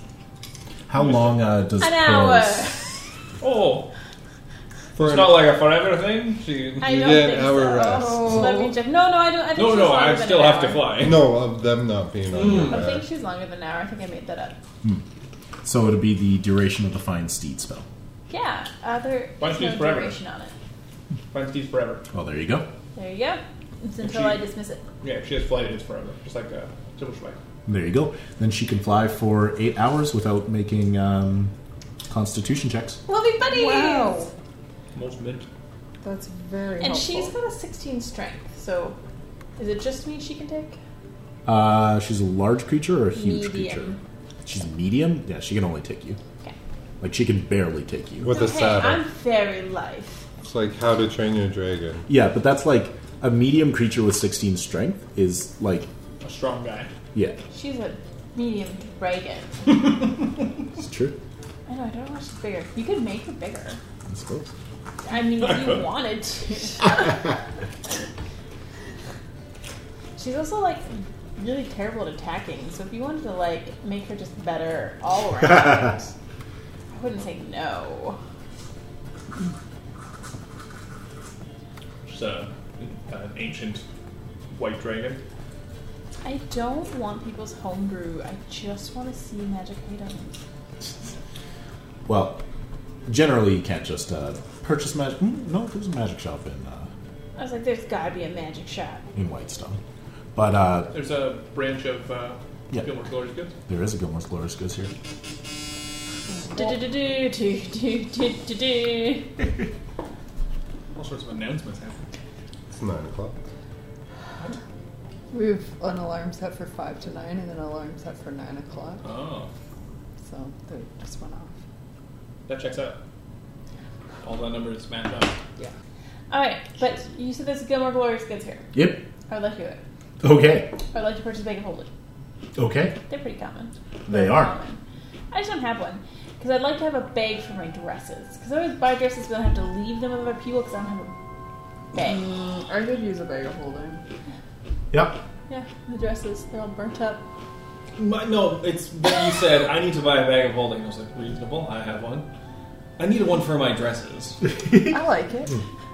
How long uh, does An hour. Pearl's- oh, For it's not like a forever thing. She, I You don't get think hour so. Oh. rest. Let me check. No, no, I don't. I think no, she's no, longer I than still an have to hour. fly. no, of them not being on your Mm. I think back. she's longer than an hour. I think I made that up. So it'll be the duration of the Fine Steed spell. Yeah, uh, there Why is don't you no use forever? duration on it. Find Steve forever. Oh, there you go. There you go. It's until she- I dismiss it. Yeah, if she has flight, it's forever. Just like a triple strike. There you go. Then she can fly for eight hours without making um, Constitution checks. We'll be buddies. Wow. Most mint. That's very And she's got a 16 strength, so is it just me she can take? Uh, she's a large creature or a huge Medium. creature? She's medium. Yeah, she can only take you. Okay. Like she can barely take you. With a okay, saddle. I'm very light. It's like how to train your dragon. Yeah, but that's like a medium creature with 16 strength is like A strong guy. yeah, She's a medium dragon. it's true. I know, I don't know why she's bigger. You could make her bigger. I suppose. I mean, if you wanted to. She's also like really terrible at attacking, so if you wanted to like make her just better all around, I wouldn't say no. She's a, an ancient white dragon. I don't want people's homebrew. I just want to see magic items. Well, generally you can't just uh, purchase magic. No, there's a magic shop in uh, I was like, there's gotta be a magic shop. in Whitestone, but uh, There's a branch of uh, Yeah. Gilmore Glorious Goods. there is a Gilmore's Glorious Goods here. Do-do-do-do, do-do-do-do-do. All sorts of announcements happen. It's nine o'clock. We have an alarm set for five to nine, and an alarm set for nine o'clock. Oh, So they just went off. that checks out. All the numbers match up. Yeah. Alright, but you said there's Gilmore Glorious goods here. Yep. I would like to do it. Okay. I would like to purchase a bag of holding. Okay. They're pretty common. They are. Common. I just don't have one because I'd like to have a bag for my dresses because I always buy dresses but I have to leave them with other people because I don't have a bag. Mm, I could use a bag of holding. Yep. Yeah, the dresses they're all burnt up. My, no, it's when you said I need to buy a bag of holding. I was like, reasonable. I have one. I need one for my dresses. I like it.